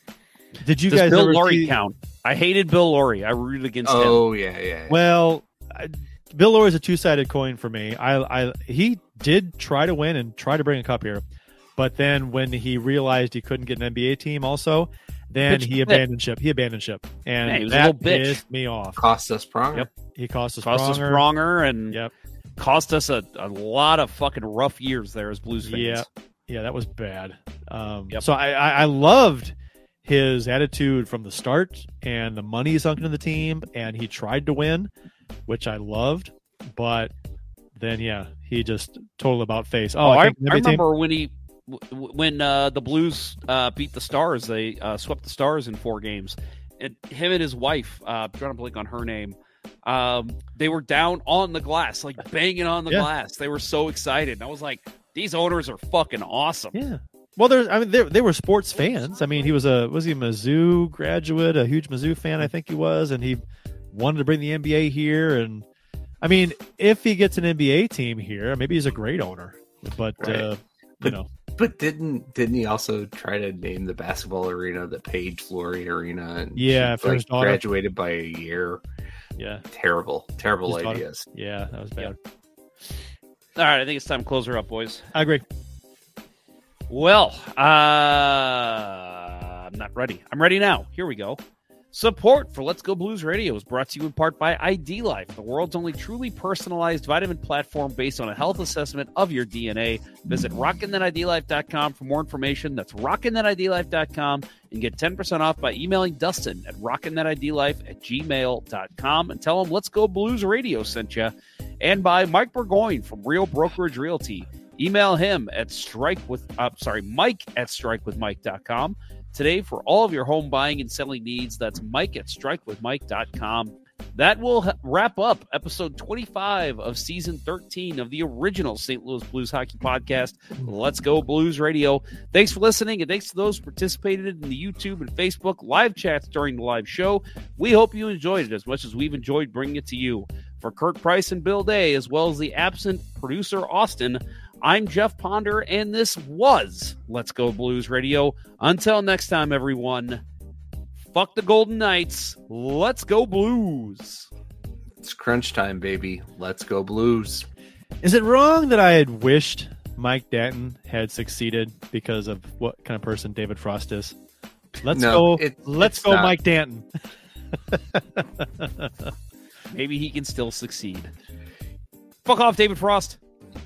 Did you Does guys Bill ever Laurie see- count? I hated Bill Laurie. I rooted against him. Oh yeah, yeah. Well, I, Bill Laurie's a two-sided coin for me. I, I he did try to win and try to bring a cup here, but then when he realized he couldn't get an NBA team, also, then Bitch he quit. abandoned ship. He abandoned ship, and Yeah, he was a that little bitch. pissed me off. Cost us Pronger. Yep. He cost us Cost us Pronger. Pronger and Yep. cost us a, a lot of fucking rough years there as Blues fans. Yeah, yeah, that was bad. Um, Yep. So I, I, I loved his attitude from the start and the money he sunk into the team, and he tried to win, which I loved. But then, yeah, he just total about face. Oh, Oh, I, I an NBA team. remember when he when uh, the Blues uh, beat the Stars. They uh, swept the Stars in four games. And him and his wife, uh, I'm trying to blink on her name. Um, they were down on the glass, like banging on the Yeah. glass. They were so excited. And I was like, these owners are fucking awesome. Yeah. Well, there's. I mean, they they were sports fans. I mean, he was a was he a Mizzou graduate, a huge Mizzou fan, I think he was, and he wanted to bring the NBA here. And I mean, if he gets an NBA team here, maybe he's a great owner. But Right. uh, you But- know, But didn't didn't he also try to name the basketball arena the Paige Laurie Arena? And Yeah, she, for his like, daughter. graduated by a year. yeah, Terrible, terrible His daughter. ideas. yeah, that was bad. All right, I think it's time to close her up, boys. I agree. Well, uh, I'm not ready. I'm ready now. Here we go. Support for Let's Go Blues Radio is brought to you in part by ID Life, the world's only truly personalized vitamin platform based on a health assessment of your DNA. Visit rockinthatidlife.com for more information. That's rockinthatidlife.com and get 10% off by emailing Dustin at rockinthatidlife at gmail.com and tell him Let's Go Blues Radio sent you. And by Mike Burgoyne from Real Brokerage Realty. Email him at strike with, uh, sorry, Mike at strikewithmike.com today for all of your home buying and selling needs. That's Mike at strikewithmike.com. That will wrap up episode 25 of season 13 of the original St. Louis Blues Hockey Podcast. Let's go Blues Radio. Thanks for listening, and thanks to those who participated in the YouTube and Facebook live chats during the live show. We hope you enjoyed it as much as we've enjoyed bringing it to you. For Curt Price and Bill Day, as well as the absent producer Austin, I'm Jeff Ponder, and this was Let's Go Blues Radio. Until next time, everyone, fuck the Golden Knights. Let's go Blues. It's crunch time, baby. Let's go Blues. Is it wrong that I had wished Mike Danton had succeeded because of what kind of person David Frost is? Let's No, go. it- let's go, not. Mike Danton. Maybe he can still succeed. Fuck off, David Frost.